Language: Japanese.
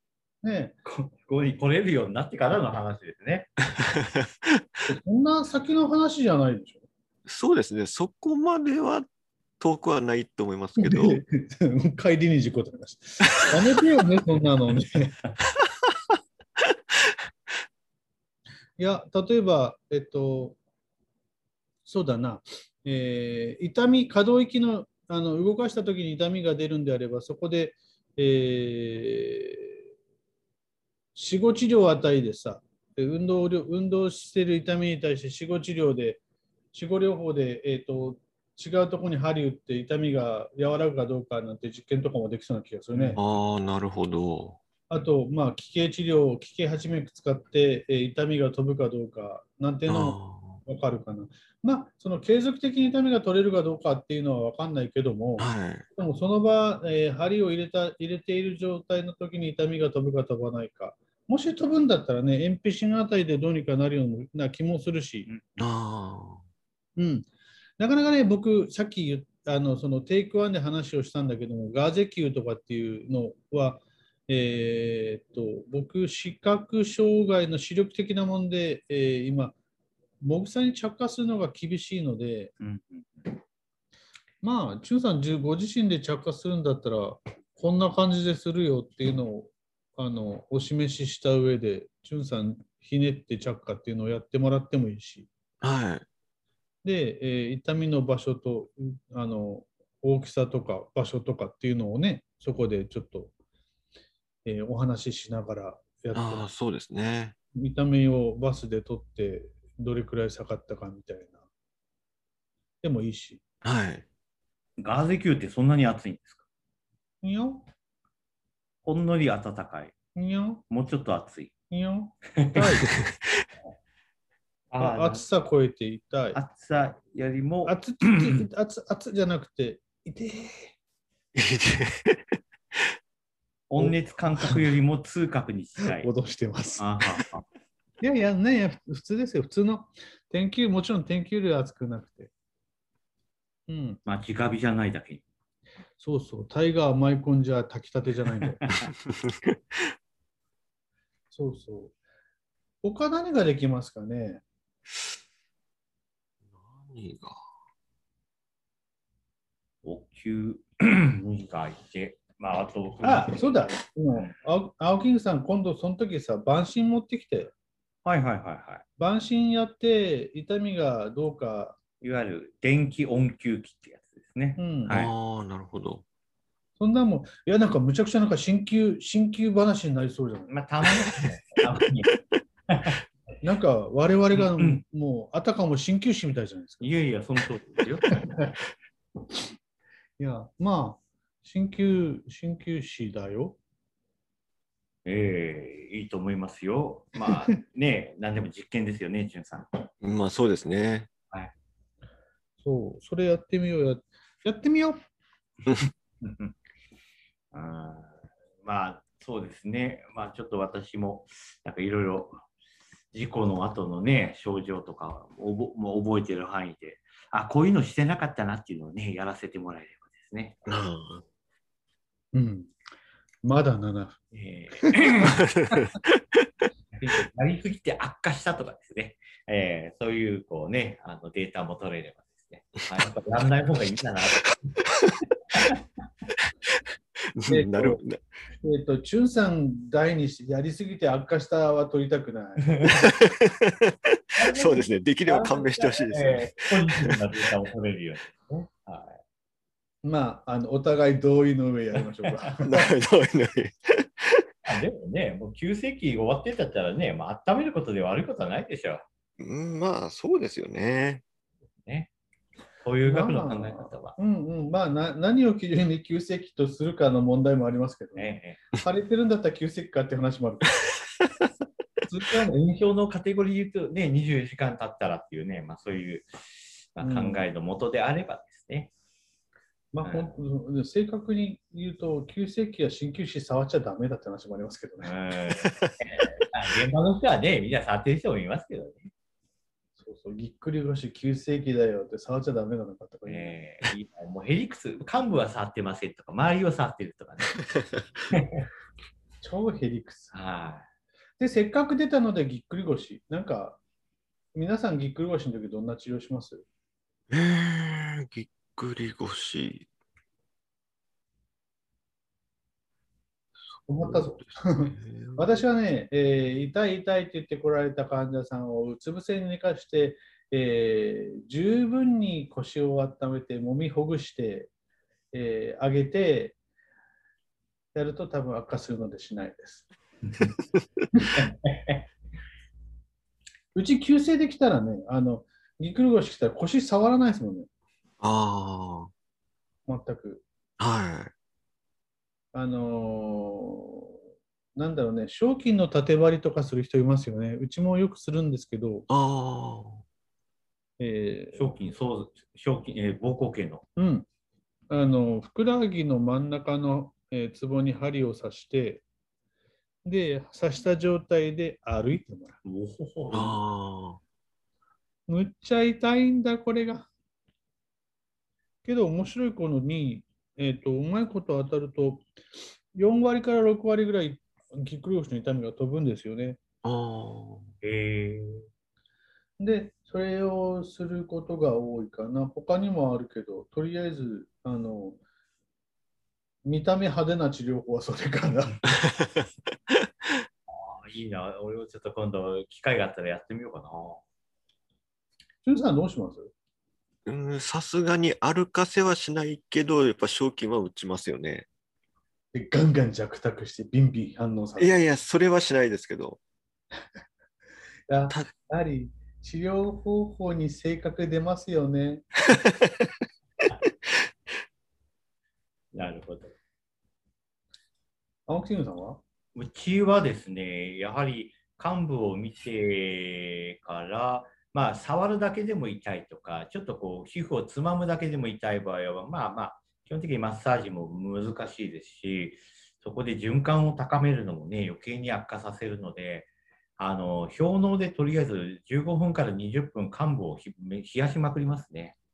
ねここに来れるようになってからの話ですね。えそんな先の話じゃないでしょそうですね。そこまでは遠くはないと思いますけど。 帰りに事故ってました。やめてよね、そんな のね。いや、例えば、えっと、そうだな、えー痛み、可動域のあの動かしたときに痛みが出るんであれば、そこで、えー、死後治療あたりでさ、で運動量運動してる痛みに対して死後治療で、死後療法で、えっと違うところに針打って痛みが和らぐかどうかなんて実験とかもできそうな気がするね。ああ、なるほど。あと、まあ、気形治療を気形始め使って、えー痛みが飛ぶかどうかなんていうのもあ分かるかな。まあ、その継続的に痛みが取れるかどうかっていうのは分かんないけどもあ、はい。でもその場、えー針を入れた入れている状態の時に痛みが飛ぶか飛ばないか。もし飛ぶんだったらね、鉛筆芯あたりでどうにかなるような気もするし、あうん、なかなかね、僕、さっき言っあのそのテイクワンで話をしたんだけども、ガーゼ球とかっていうのは、えーっと僕、視覚障害の視力的なもんで、えー今、もぐさに着火するのが厳しいので、うんまあ、チュンさん、じゅご自身で着火するんだったら、こんな感じでするよっていうのをあのお示しした上で、チュンさん、ひねって着火っていうのをやってもらってもいいし。あ。はい。で、えー痛みの場所とうんあの大きさとか場所とかっていうのをね、そこでちょっと、えーお話ししながらやってああ、そうですね。見た目をバスで撮って、どれくらい下がったかみたいな。でもいいし。はい。 ガーゼ球ってそんなに熱いんですかにょほんのり暖かい。にょもうちょっと熱い。にょ痛い。あ暑さ超えて痛い。暑さよりも、暑っ熱熱熱じゃなくて、痛い。温熱感覚よりも痛覚に近い。脅してます。あははいやいやね、いや普通ですよ。普通の天球、もちろん天球より暑くなくて。うん、まあ、直火じゃないだけに。そうそう。タイガー舞い込んじゃ炊きたてじゃないんだ よ。そうそう。他何ができますかね何がお灸に書いて、まあ、あと、あ、そうだ。うん、青青キングさん、今度その時さ、晩神持ってきて。はいはいはいは晩神やって、痛みがどうか。い。いわゆる電気音球機ってやつですねう。ん。はいああ、なるほど。そんなんもん、いや、なんかむちゃくちゃなんか鍼灸、鍼灸話になりそうじゃん。まあ、たまにですねたまに。なんか我々がうんもう、あたかも鍼灸師みたいじゃないですか。いやいや、その通りですよ。いや、まあ、鍼灸、鍼灸師だよ。ええいいと思いますよ。まあ、ねえ、何でも実験ですよね、じゅんさん。 まあそうですね。そう、それやってみようや。やってみよう。うんうんあーまあそうですね、まあ、ちょっと私もなんかいろいろ事故の後のね症状とかを覚もう覚えてる範囲であこういうのしてなかったなっていうのをねやらせてもらえればですね。あうん。まだ7分。えーやりすぎて悪化したとかですね、えーそういうこう、ね、あのデータも取れればですね、まあ、やっぱやんない方がいいんだなと。えー なるなえっ、と、チュンさん第にしやりすぎて悪化したは取りたくない。 そうですね。できれば勘弁してほしいですね。えーポジティブなデータを取れるように、ねはいまあ、あのお互い同意の上やりましょうか。 なるほど。あでもね、もう急性期終わってんだったらね、まあ温めることで悪いことはないでしょう。うんまあそうですよね。そういう学の考え方は。うんうん。まあ、な何を基準に急性期とするかの問題もありますけどね。ね、されてるんだったら急性期かって話もあるけど。それからね印象のカテゴリーで言うとね、24時間経ったらっていうね、まあ、そういう、まあ、うん考えのもとであればですね、まあ、ほんうん正確に言うと、急性期は鍼灸師触っちゃダメだって話もありますけどうんね。えー現場の人はね、みんな触ってる人もいますけどね、そうそう、ぎっくり腰急性期だよって触っちゃダメなのかとか言う、えーいやもうヘリクス、幹部は触ってませんとか、周りを触ってるとかね。超へりくさ。はで、せっかく出たのでぎっくり腰。なんか、皆さんぎっくり腰の時どんな治療しますえー、ぎっくり 腰。思ったぞ。私私はね、えー痛い痛いって言って来られた患者さんをうつ伏せに寝かして、えー十分に腰を温めて揉みほぐして、えー上げてやると多分悪化するのでしないです。うち急性できたらね、あのぎっくり腰来たら腰触らないですもんね、あ全く。あ、はあのーなんだろうね、賞金の縦張りとかする人いますよね。うちもよくするんですけど、い。えい、ー賞金、そう賞金、えー、膀胱系の。うん、あのふくらはぎの真ん中の、えー、壺に針を刺して、で、刺した状態で歩いてもらおほほああ、う。むっちゃ痛いんだ、これが。けど、面白いこのに、えっ、と、うまいこと当たると、4割から6割ぐらい、ぎっくり腰の痛みが飛ぶんですよね。ああ。えで、それをすることが多いかな。他にもあるけど、とりあえず、あの、見た目派手な治療法はそれ かな。ー、いいな、俺もちょっと今度、機会があったらやってみようかな。ジュンさんどうしますうんさすがに歩かせはしないけど、やっぱ賞金は打ちますよね。でガンガン弱託してビンビン反応さいれる。やいや、それはしないですけど。やたやはり治療方法に性格出ますよね。なるほど。青木慎吾さんはうちはですね、やはり幹部を見てから、まあ、触るだけでも痛いとか、ちょっとこう、皮膚をつまむだけでも痛い場合は、まあまあ、基本的にマッサージも難しいですし、そこで循環を高めるのもね、余計に悪化させるので、あの、氷のうでとりあえず15分から20分幹部をひ冷やしまくりますね。